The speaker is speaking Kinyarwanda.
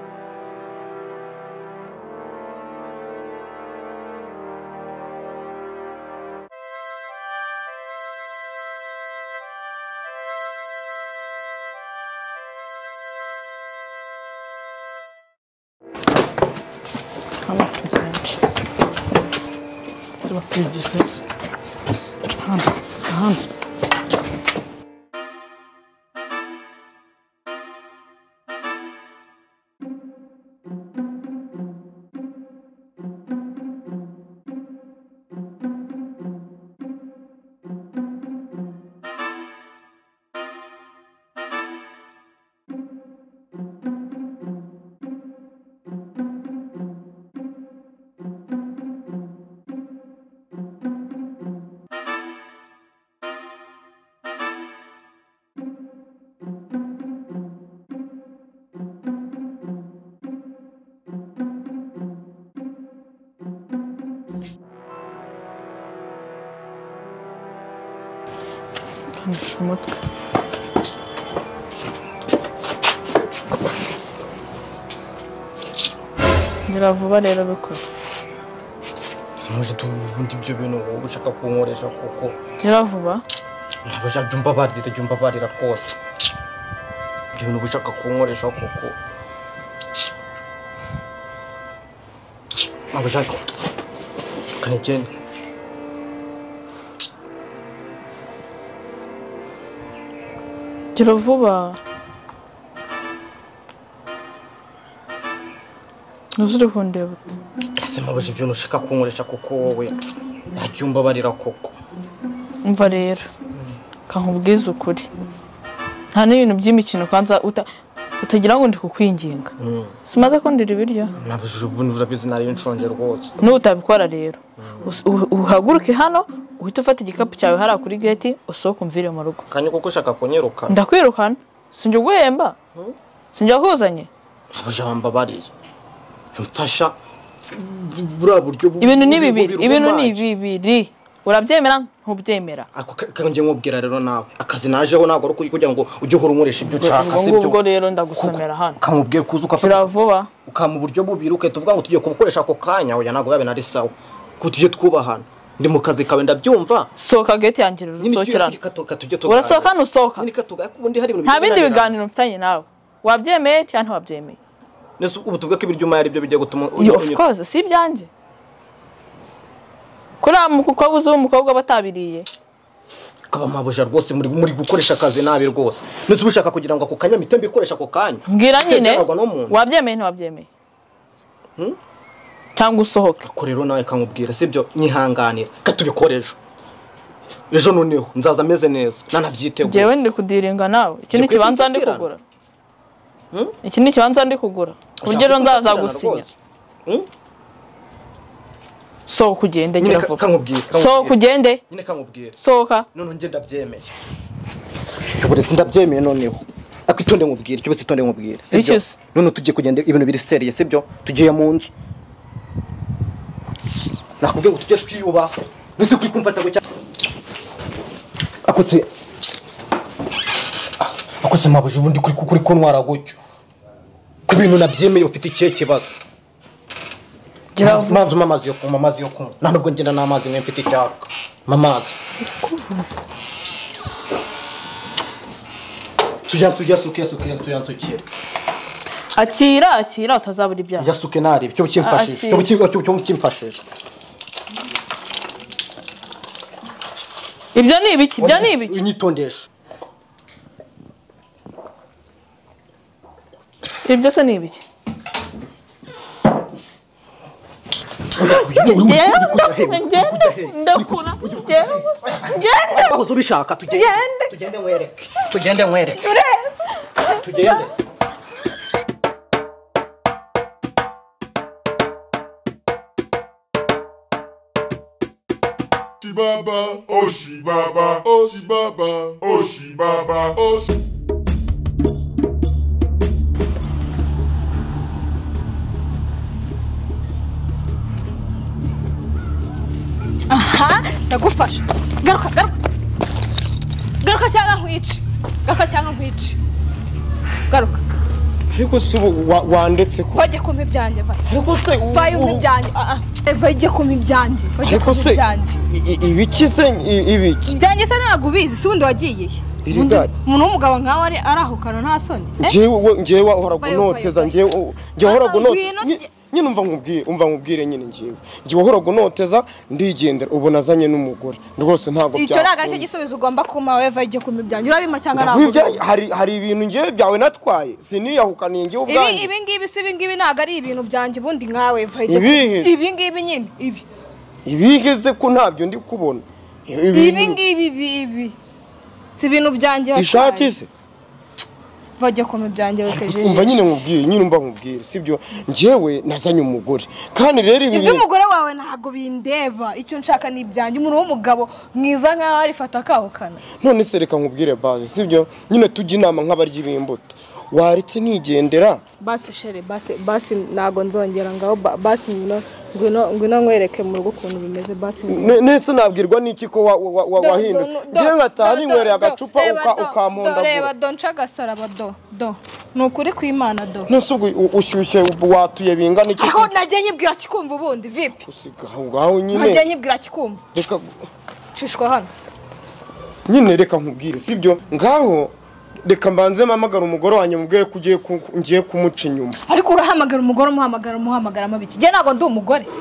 Tubakwigize hano hano kanisha umutwe ngira vuba rero bikora tubundi ibyo bintu wowe ushaka kunkoresha kuko ngira vuba ntabwo ushaka jya umbabarira jya umbabarira rwose ibyo bintu uba ushaka kunkoresha kuko ntabwo ushaka kanigende gira vuba ntuzire kundeba ese mpabuje ibyo ushaka kunkoresha kuko wowe jya umbabarira koko umva rero kankubwize ukuri nta n'ibintu by'imikino uta- utagira ngo ndi kukwinginga simaze kundira ibiryo. Urabizi nari nshonje rwose. Nutabikora rero. Uhaguruke hano uhite ufata igikapu cyawe hariya kuri geti usohoke umvire mu rugo. Kanya kuko ushaka kunyirukana. Ndakwirukana. Sinjya uguhemba sinjya kuzanye ntabuje wambabariye mfasha. Buriya buryo bu- ibintu ni bibiri ibintu ni bibiri. Urabyemera? ntubyemera. Kanjye nkubwira rero nawe akazi najeho ntabwo ari kugira ngo ujye uhora unkoresha ibyo ushaka ubwo sibyo ngubwo rero ndagusomera hano. kamubwiye kuza gira ugafata vuba ukama uburyo bubiri ugahita uvuga ngo tugiye kubukoresha ako kanya oya ntabwo biba binari sawa. Ko tujye twubahana ndi mu kazi kawe ndabyumva. Sohoka geti yanjye nyine usohokerana tujye katuga tujye tuganira urasohoka hano usohoka nyine katuga ariko ubundi hari ibintu nta bindi biganiro mfitanye nawe. Wabyemeye cyangwa ntiwabyemeye ubu tuvuge ko ibiryo umaye ari byo bigiye gutuma of course si ibyanjye. Kuriya mukobwa uzi w'umukobwa aba atabiriye kaba mabuja rwose muri muri gukoresha akazi nabi rwose. Uba ushaka kugira ngo ako kanya mpite mbikoresha ako kanya. Mbwira nyine. wabyemeye ntiwabyemeye? Cyangwa usohoke? Ko rero nawe kamubwira sibyo? Nyihanganira katubikore ejo. Ejo noneho. Nzaza ameze neza. Nanabyiteguye ngewe ndi kudiringa nawe. Iki ni ikibanza ndi kugura. Iki ni ikibanza ndi kugura. Ku buryo ejo nzaza gusinya. Sohoka ugende nyine gira ka- vuba kankubwira sohoka ugende nyine kankubwira sohoka noneho njye ndabyemeye. Uburetse ndabyemeye noneho. Ariko itonde nkubwire icyo bose itonde nkubwire sibyo noneho tugiye kugenda ibintu biri seriye sibyo tugiye mu nzu. Nakubwiye ngo tujye twiyubaha nese kuri kumfata ngo cyane ako se ako se mabuje ubundi kuri kuntwara gutyo. Ku bintu nabyemeye ufite ikihe kibazo? Manzi umpa amazi yo kunywa amazi yo kunywa nta nubwo ngenda n'amazi mwe mfite icyaka mpa amazi tujya tujya suke suke tujya nsukire akira akira utazabura ibyaha tujya suke narebe cyo kimfashisha cyo kimfashisha ibyo ni ibiki ibyo ni ibiki unyitondesha ibyo se ni ibiki ndakura ngende aho ubishaka tugende Gende. tugende nkwereke tugende nkwereke tugende Shibaba, oh Shibaba, oh Shibaba, ndagufasha garuka garuka. Garuka cyangwa nkwice. Garuka cyangwa nkwice. Garuka. Ariko se ubu wa- wandetse ko vajya kumpa ibyanjye ariko se vayo umpa ibyanjye ah ah. Vajya kumpa ibyanjye ariko kumpa ibyanjye ibiki se ibiki? Ibyanjye se ntabwo ubizi si wundi wagiye. Umuntu w'umugabo nkawe ari kantu nta soni. Eh? njyewe njyewe wahoraga Vayo, unoteza vayo, nyine umva nkubwire umva nkubwire nyine ngewe ngewe wahoraga unoteza ndigendera. Ubu nazanye n'umugore. Rwose ntabwo icyo ntabwo ari cyo byakunda. gisubizo ugomba kumpa weva igihe kumpa ibyanjye. Urabima cyangwa ntabwo hari hari ibintu ngewe byawe natwaye. Siniyahukaniye ngewe ubwanjye ibi ngibi si ibi ngibi ntabwo ari ibintu byanjye. Ubundi nkawe weva ibi ngibi nyine ibi. Ibiheze ko ntabyo ndi kubona. Ibi ngibi ibi ibi. Si ibintu byanjye watwaye. ishati se. Vajya kumpa ibyanjye wekeje umva nyine nkubwire nyine umva nkubwire sibyo ngewe nazanye umugore. Kandi rero ibi iby'umugore wawe ntabwo bindeba. Icyo nshaka ni ibyanjye. Umuntu w'umugabo mwiza nkaho arifata akahukana none se reka nkubwire baje sibyo nyine tujya inama nk'abaryi b'imbuto waretse nigendera? Basi shere basi basi ntabwo nzongera ngaho. Ba- basi ngwino ngwino nkwereke mu rugo ukuntu bimeze basi Ne- nese nabwirwa n'iki ko wahinduye? ngewe nkataha do- agacupa reba uka- do- do- reba do nca agasaraba do do. Ni ukuri kw'imana do. Nese ushyushye watuye bingana iki? Aho nagiye nyibwira kikumva ubundi vipi usiga aho ngaho nagiye nyine nyibwira kikumva. Reka cishwa hano. Nyine reka nkubwire sibyo? Ngaho reka mbanze mpamagara umugore wanjye mubwire ko ngiye kumuca inyuma. Ariko urahamagara umugore umuhamagara umuhamagara amabiki njye ntabwo ndi umugore.